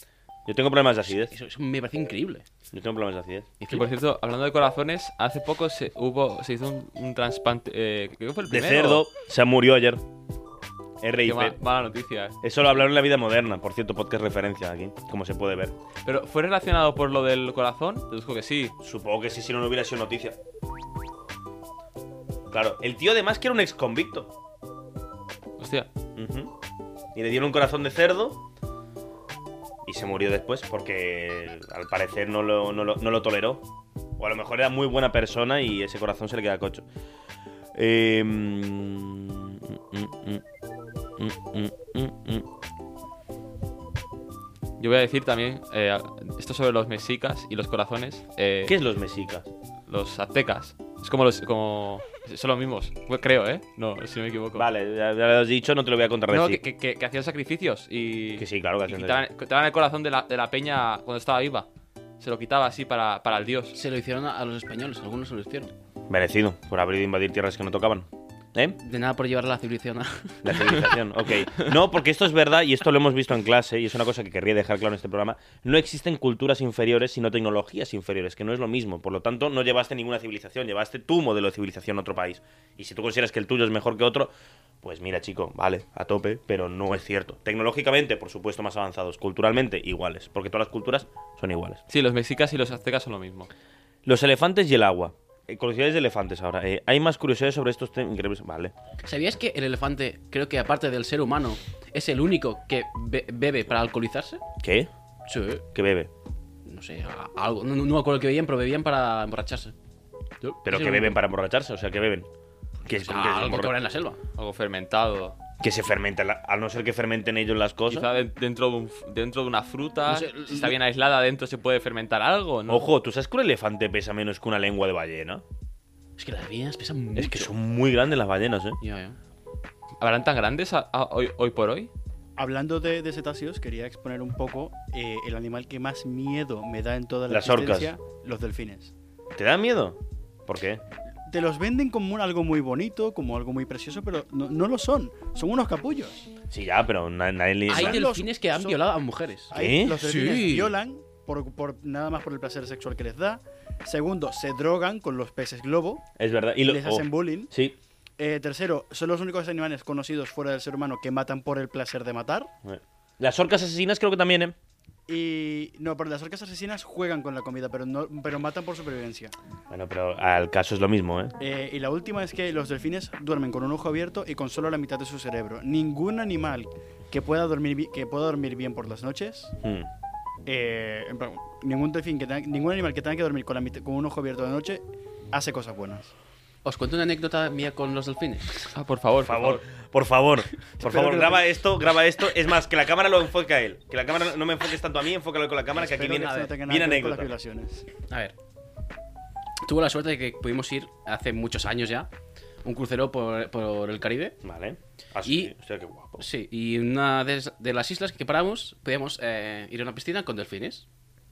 Yo tengo problemas de acidez. Eso, eso me parece increíble. Yo tengo problemas de acidez. Me Que por flipa. cierto, hablando de corazones, hace poco se hubo se hizo un, un trasplante. eh, creo que fue el De primero. cerdo, se murió ayer. Qué RIP. ma- mala noticia. eh. Eso lo hablaron en la vida moderna, por cierto, podcast referencia aquí, como se puede ver. Pero ¿fue relacionado por lo del corazón? Deduzco que sí. Supongo que sí, si no, no hubiera sido noticia. Claro, el tío además que era un ex convicto. Hostia. Y le dieron un corazón de cerdo. Y se murió después porque al parecer no lo, no lo- no lo toleró. O a lo mejor era muy buena persona y ese corazón se le queda cocho. Eh, mm, mm, mm, mm, mm, mm. Yo voy a decir también eh, esto sobre los mexicas y los corazones. eh, ¿Qué es los mexicas? Los aztecas. Es como los. Como, son los mismos. Bueno, Creo, ¿eh? No, si no me equivoco. Vale, ya, ya lo has dicho, no te lo voy a contradecir. No, que, que- que- que hacían sacrificios y. Que sí, claro que y hacían quitaban, quitaban el corazón de la, de la peña cuando estaba viva. Se lo quitaba así para, para el dios. Se lo hicieron a a los españoles, algunos se lo hicieron. Merecido, por haber ido a invadir tierras que no tocaban. ¿Eh? De nada por llevar la civilización a... La civilización, ok. No, porque esto es verdad y esto lo hemos visto en clase y es una cosa que querría dejar claro en este programa. No existen culturas inferiores, sino tecnologías inferiores, que no es lo mismo. Por lo tanto, no llevaste ninguna civilización, llevaste tu modelo de civilización a otro país. Y si tú consideras que el tuyo es mejor que otro, pues mira, chico, vale, a tope, pero no es cierto. Tecnológicamente, por supuesto, más avanzados. Culturalmente, iguales, porque todas las culturas son iguales. Sí, los mexicas y los aztecas son lo mismo. Los elefantes y el agua. Eh, curiosidades de elefantes ahora. Eh, hay más curiosidades sobre estos temas increíbles. Vale. ¿Sabías que el elefante, creo que aparte del ser humano, es el único que be- bebe para alcoholizarse? ¿Qué? Sí. ¿Qué bebe? No sé, a- algo. No, no me acuerdo que bebían, pero bebían para emborracharse. Pero que beben para emborracharse, o sea, que beben. Que, es- Ah, que es algo que emborra- habrá en la selva. Algo fermentado. que se fermenta, la- a no ser que fermenten ellos las cosas. Quizá de- dentro de, un f- dentro de una fruta, No sé, si está lo- bien aislada, dentro se puede fermentar algo, ¿no? Ojo, ¿tú sabes que un elefante pesa menos que una lengua de ballena? Es que las ballenas pesan mucho. Es que son muy grandes las ballenas, ¿eh? Ya, ya. ¿Habrán tan grandes a- a- hoy, hoy por hoy? Hablando de, de cetáceos, quería exponer un poco eh, el animal que más miedo me da en toda la Las orcas. existencia, los delfines. ¿Te da miedo? ¿Por qué? Te los venden como un- algo muy bonito, como algo muy precioso, pero no, no lo son. Son unos capullos. Sí, ya, pero na- nadie le Hay Son los- delfines que han son- violado a mujeres. Ahí ¿Qué? los delfines Sí. violan por, por- nada más por el placer sexual que les da. Segundo, se drogan con los peces globo, Es verdad. Y lo- les oh, hacen bullying. Sí. Eh, tercero, son los únicos animales conocidos fuera del ser humano que matan por el placer de matar. Las orcas asesinas creo que también, ¿eh? Y no, pero las orcas asesinas juegan con la comida, pero no, pero matan por supervivencia. Bueno, pero al caso es lo mismo, ¿eh? Eh, y la última es que los delfines duermen con un ojo abierto y con solo la mitad de su cerebro. Ningún animal que pueda dormir, bi- que pueda dormir bien por las noches, Hmm. eh, en plan, ningún delfín que tenga- ningún animal que tenga que dormir con, la mitad- con un ojo abierto de noche hace cosas buenas. Os cuento una anécdota mía con los delfines. Ah, por favor, Por favor, por favor, por que favor, lo graba esto, graba esto. Es más, que la cámara lo enfoque a él. Que la cámara no me enfoques tanto a mí, enfócalo con la cámara, que aquí Espero viene, esto no tenga nada viene que ver con las anécdota. violaciones. A ver. Tuve la suerte de que pudimos ir hace muchos años ya. Un crucero por, por el Caribe. Vale. Ah, Así, Y- hostia, qué guapo. Sí, y en una de, es- de las islas que paramos, podíamos eh, ir a una piscina con delfines.